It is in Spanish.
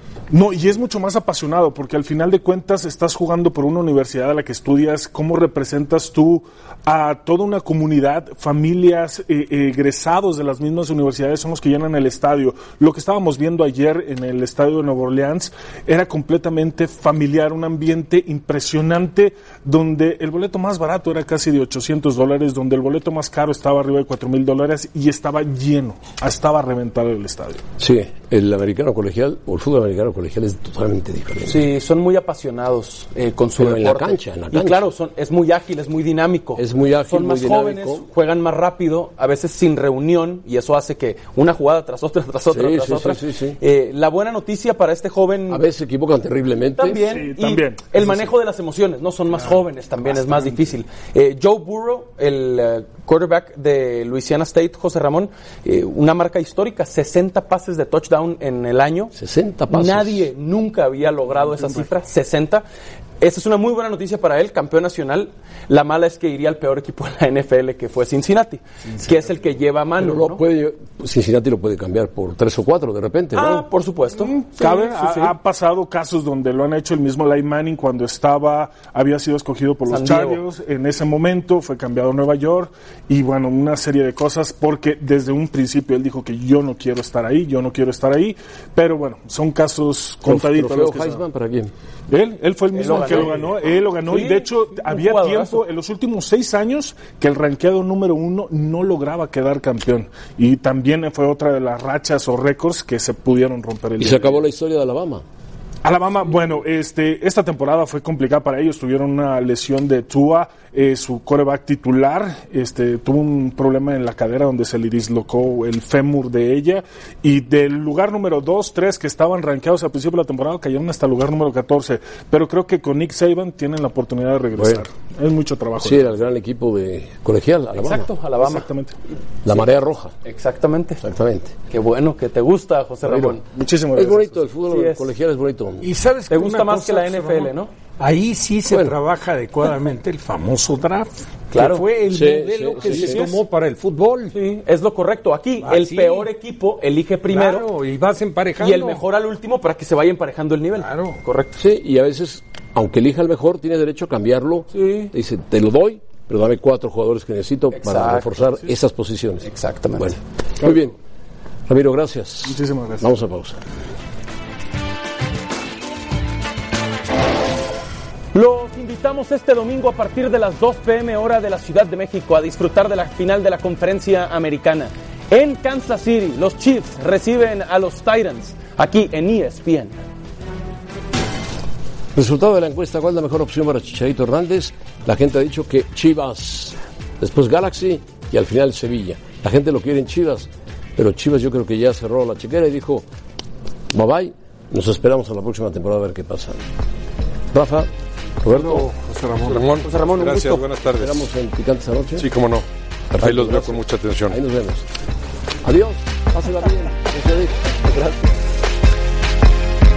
No, y es mucho más apasionado porque al final de cuentas estás jugando por una universidad a la que estudias, cómo representas tú a toda una comunidad, familias eh, egresados de las mismas universidades son los que llenan el estadio. Lo que estábamos viendo ayer en el estadio de Nueva Orleans era completamente familiar, un ambiente impresionante donde el boleto más barato era casi de 800 dólares, donde el boleto más caro estaba arriba de 4 mil dólares y estaba lleno, estaba reventado el estadio. Sí, el americano colegial o el fútbol americano colegial es totalmente diferente. Sí, son muy apasionados eh, con su Pero en la cancha, en la Y claro, son, es muy ágil, es muy dinámico. Es muy ágil, Son muy más dinámico. jóvenes, juegan más rápido, a veces sin reunión, y eso hace que una jugada tras otra, tras otra, Sí, tras sí, otra. sí, sí, sí. Eh, la buena noticia para este joven A veces se equivocan terriblemente. también, Sí, y también. el manejo de las emociones, no son más jóvenes, también es más difícil. Eh, Joe Burrow, el eh, quarterback de Louisiana State, José Ramón, eh, una marca histórica, 60 pases de touchdown en el año. 60 pasos. Nadie nunca había logrado esa cifra, 60. Esa es una muy buena noticia para él, campeón nacional. La mala es que iría al peor equipo de la NFL, que fue Cincinnati, que es el que lleva a mano. Pero lo ¿no? puede, Cincinnati lo puede cambiar por tres o cuatro de repente, ¿no? Ah, por supuesto. Sí, Cabe, sí, ha, sí. ha pasado casos donde lo han hecho el mismo Eli Manning cuando estaba, había sido escogido por los. Chargers. En ese momento fue cambiado a Nueva York y bueno, una serie de cosas porque desde un principio él dijo que yo no quiero estar ahí, yo no quiero estar ahí. Pero bueno, son casos contaditos. ¿Trofeo los que se- Heisman para quién? Él, él fue el mismo lo que ganó. lo ganó, él lo ganó Sí, y de hecho había tiempo en los últimos seis años que el ranqueado número uno no lograba quedar campeón y también fue otra de las rachas o récords que se pudieron romper el Y día se acabó la historia de Alabama. Alabama, bueno, este, esta temporada fue complicada para ellos. Tuvieron una lesión de Tua, eh, su coreback titular, este, tuvo un problema en la cadera donde se le dislocó el fémur de ella. Y del lugar número 2, 3 que estaban rankeados al principio de la temporada cayeron hasta el lugar número 14. Pero creo que con Nick Saban tienen la oportunidad de regresar. Es mucho trabajo. Sí, era el gran equipo de colegial, Alabama. Exacto, Alabama. Exactamente. La marea roja. Exactamente. Exactamente. Qué bueno que te gusta, José Ramón. Muchísimas Es bonito, el fútbol Sí es. colegial es bonito. Y sabes Te gusta más que la NFL, Ramón, ¿no? Ahí sí se Bueno. trabaja adecuadamente el famoso draft. Claro. Que fue el Sí, modelo sí, que sí, se sí. tomó para el fútbol. Sí, es lo correcto. Aquí Ah, el sí. peor equipo elige primero Claro, y vas emparejando. y el mejor al último para que se vaya emparejando el nivel. Claro. Correcto. Sí, y a veces, aunque elija el mejor, tiene derecho a cambiarlo. Sí. Dice, te lo doy, pero dame cuatro jugadores que necesito para reforzar esas posiciones. Exactamente. Bueno, muy bien. Ramiro, gracias. Muchísimas gracias. Vamos a pausa. Los invitamos este domingo a partir de las 2 pm hora de la Ciudad de México a disfrutar de la final de la conferencia americana. En Kansas City, los Chiefs reciben a los Titans aquí en ESPN. Resultado de la encuesta, ¿cuál es la mejor opción para Chicharito Hernández? La gente ha dicho que Chivas, después Galaxy y al final Sevilla. La gente lo quiere en Chivas, pero Chivas yo creo que ya cerró la chequera y dijo, bye bye, nos esperamos a la próxima temporada a ver qué pasa. Rafa, Roberto, José Ramón. Ramón, José Ramón, un gracias, gusto. buenas tardes. esperamos en Picantes anoche. Sí, cómo no. Perfecto, Ahí los veo con mucha atención. Ahí nos vemos. Adiós, pásela bien. Gracias.